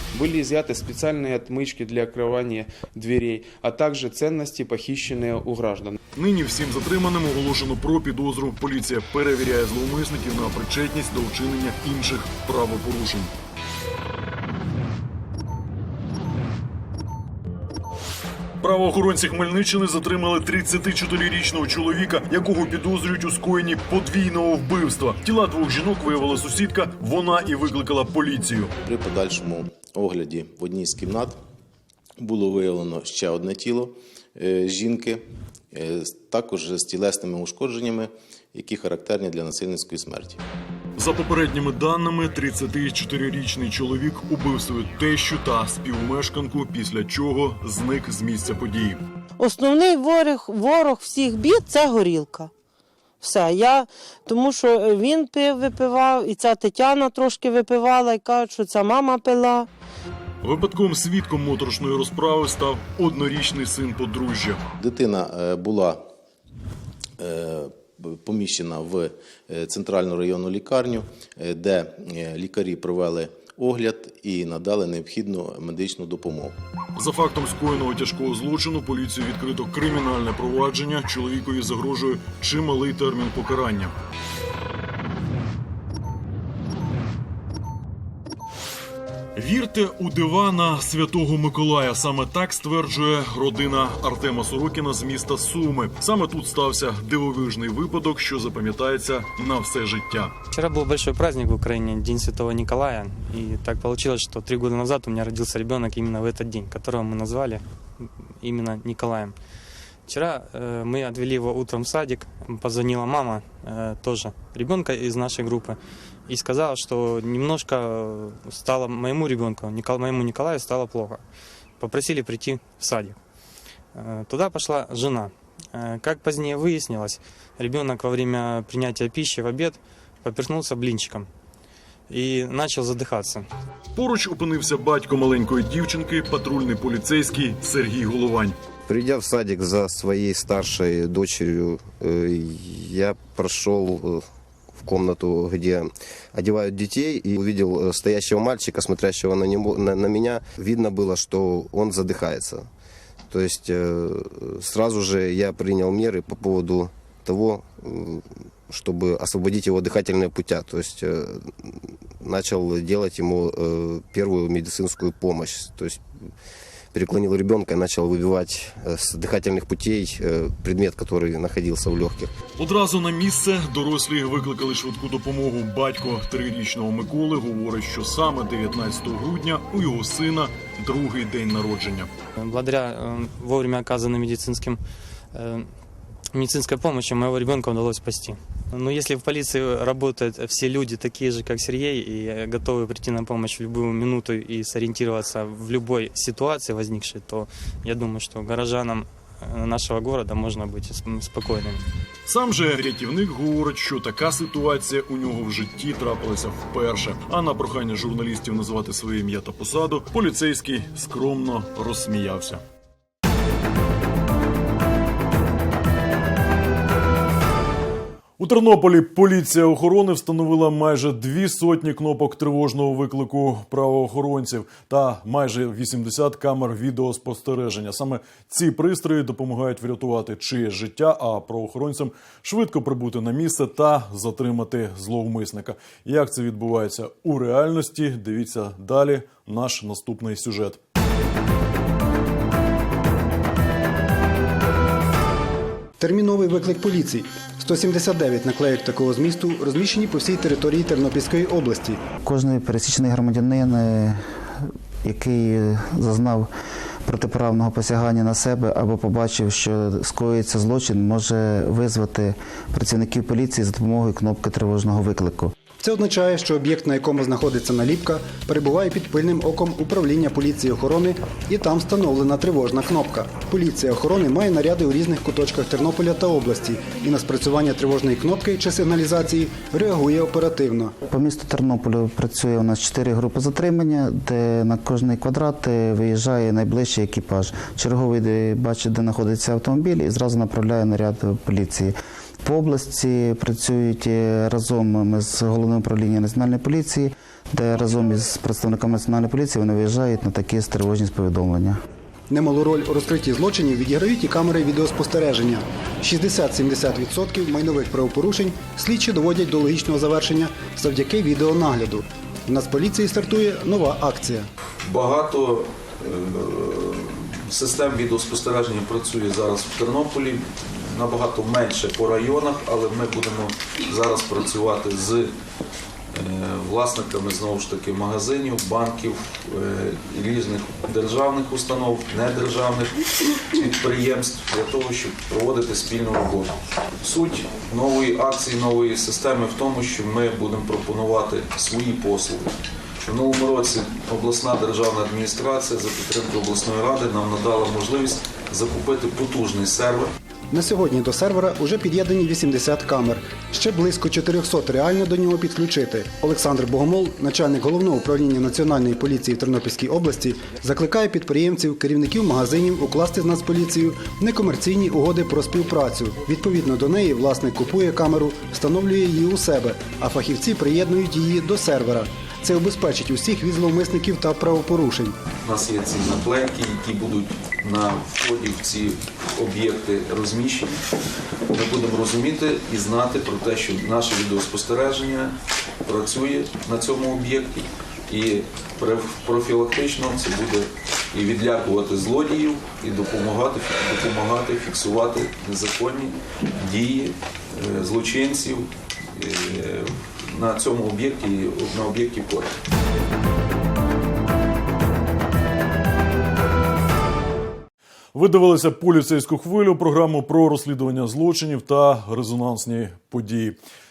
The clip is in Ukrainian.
Были изъяты специальные отмычки для открывания дверей, а также ценности, похищенные у граждан. Нині всім затриманим оголошено про підозру. Поліція перевіряє зловмисників на причетність до вчинення інших правопорушень. Правоохоронці Хмельниччини затримали 34-річного чоловіка, якого підозрюють у скоєнні подвійного вбивства. Тіла двох жінок виявила сусідка. Вона і викликала поліцію. При подальшому огляді в одній з кімнат було виявлено ще одне тіло е, жінки, е, також з тілесними ушкодженнями, які характерні для насильницької смерті. За попередніми даними, 34-річний чоловік убив свою тещу та співмешканку, після чого зник з місця події. Основний ворог, ворог всіх бід це горілка. Все, я, тому що він пив, випивав, і ця Тетяна трошки випивала, і кажуть, що ця мама пила. Випадковим свідком моторошної розправи став однорічний син подружжя. Дитина е, була е, поміщена в е, центральну районну лікарню, е, де е, лікарі провели огляд і надали необхідну медичну допомогу. За фактом скоєного тяжкого злочину поліцію відкрито кримінальне провадження. Чоловікові загрожує чималий термін покарання. Вірте у дивана святого Миколая. Саме так стверджує родина Артема Сорокіна з міста Суми. Саме тут стався дивовижний випадок, що запам'ятається на все життя. Вчора був великий праздник в Україні День Святого Ніколая. І так вийшло, що три роки назад у мене родився дитина іменно в цей день, якого ми назвали іменно Ніколаєм. Вчора э, мы отвели его утром в садик, позвонила мама э, тоже ребенка из нашої групи и сказала, что немножко э, стало моему ребенку, моему Николаю стало плохо. Попросили прийти в садик. Э, туда пошла жена. Э, как позднее выяснилось, ребенок во время принятия пищи в обед поперхнулся блинчиком и начал задыхаться. Поруч опинився батько маленької дівчинки, патрульний поліцейський Сергій Головань. Прийдя в садик за своєю старшою дочерью, е, я пройшов. Е, комнату, где одевают детей, и увидел э, стоящего мальчика, смотрящего на, него, на, на меня. Видно было, что он задыхается. То есть э, сразу же я принял меры по поводу того, чтобы освободить его дыхательные путя. То есть э, начал делать ему первую медицинскую помощь. То есть переклонил ребенка и начал выбивать э, с дыхательных путей э, предмет, который находился в легких. Одразу на місце дорослі викликали швидку допомогу. Батько трирічного Миколи говорить, що саме 19 грудня у його сина другий день народження. Благодаря е, вовремя оказанной медицинским е, медицинской помощи моего ребенка вдалося спасти. Ну, если в полиции работают все люди такие же, как Сергей, и э, готовы прийти на помощь в любую минуту и сориентироваться в любой ситуации возникшей, то я думаю, что горожанам э, нашого города можна бути спокійним. Сам же рятівник говорить, що така ситуація у нього в житті трапилася вперше. А на прохання журналістів назвати своє ім'я та посаду поліцейський скромно розсміявся. У Тернополі поліція охорони встановила майже дві сотні кнопок тривожного виклику правоохоронців та майже 80 камер відеоспостереження. Саме ці пристрої допомагають врятувати чиєсь життя, а правоохоронцям швидко прибути на місце та затримати зловмисника. Як це відбувається у реальності? Дивіться далі. Наш наступний сюжет. Терміновий виклик поліції. 179 наклеїк такого змісту розміщені по всій території Тернопільської області. Кожний пересічний громадянин, е, який зазнав протиправного посягання на себе або побачив, що скоїться злочин, може визвати працівників поліції за допомогою кнопки тривожного виклику. Це означає, що об'єкт, на якому знаходиться наліпка, перебуває під пильним оком управління поліції охорони, і там встановлена тривожна кнопка. Поліція охорони має наряди у різних куточках Тернополя та області, і на спрацювання тривожної кнопки чи сигналізації реагує оперативно. По місту Тернополю працює у нас чотири групи затримання, де на кожний квадрат е, виїжджає найближчий екіпаж. Черговий бачить, де знаходиться автомобіль, і зразу направляє наряд поліції. По області працюють е, разом ми з головним управлінням національної поліції, де разом із представниками національної поліції вони виїжджають на такі тривожні повідомлення. Немалу роль у розкритті злочинів відіграють і камери відеоспостереження. 60-70% майнових правопорушень слідчі доводять до логічного завершення завдяки відеонагляду. В Нацполіції стартує нова акція. Багато е, систем відеоспостереження працює зараз в Тернополі. Набагато менше по районах, але ми будемо зараз працювати з е, власниками знову ж таки магазинів, банків, е, різних державних установ, недержавних підприємств для того, щоб проводити спільну роботу. Суть нової акції, нової системи в тому, що ми будемо пропонувати свої послуги. В минулому році обласна державна адміністрація за підтримки обласної ради нам надала можливість закупити потужний сервер. На сьогодні до сервера вже під'єднані 80 камер. Ще близько 400 реально до нього підключити. Олександр Богомол, начальник головного управління Національної поліції в Тернопільській області, закликає підприємців, керівників магазинів укласти з Нацполіцією некомерційні угоди про співпрацю. Відповідно до неї, власник купує камеру, встановлює її у себе, а фахівці приєднують її до сервера. Це обезпечить усіх від зловмисників та правопорушень. У нас є ці наклейки, які будуть на вході в ці об'єкти розміщені. Ми будемо розуміти і знати про те, що наше відеоспостереження працює на цьому об'єкті, і профілактично це буде і відлякувати злодіїв, і допомагати, допомагати фіксувати незаконні дії е, злочинців е, на цьому об'єкті на об'єкті поряд. Ви поліцейську хвилю, програму про розслідування злочинів та резонансні події.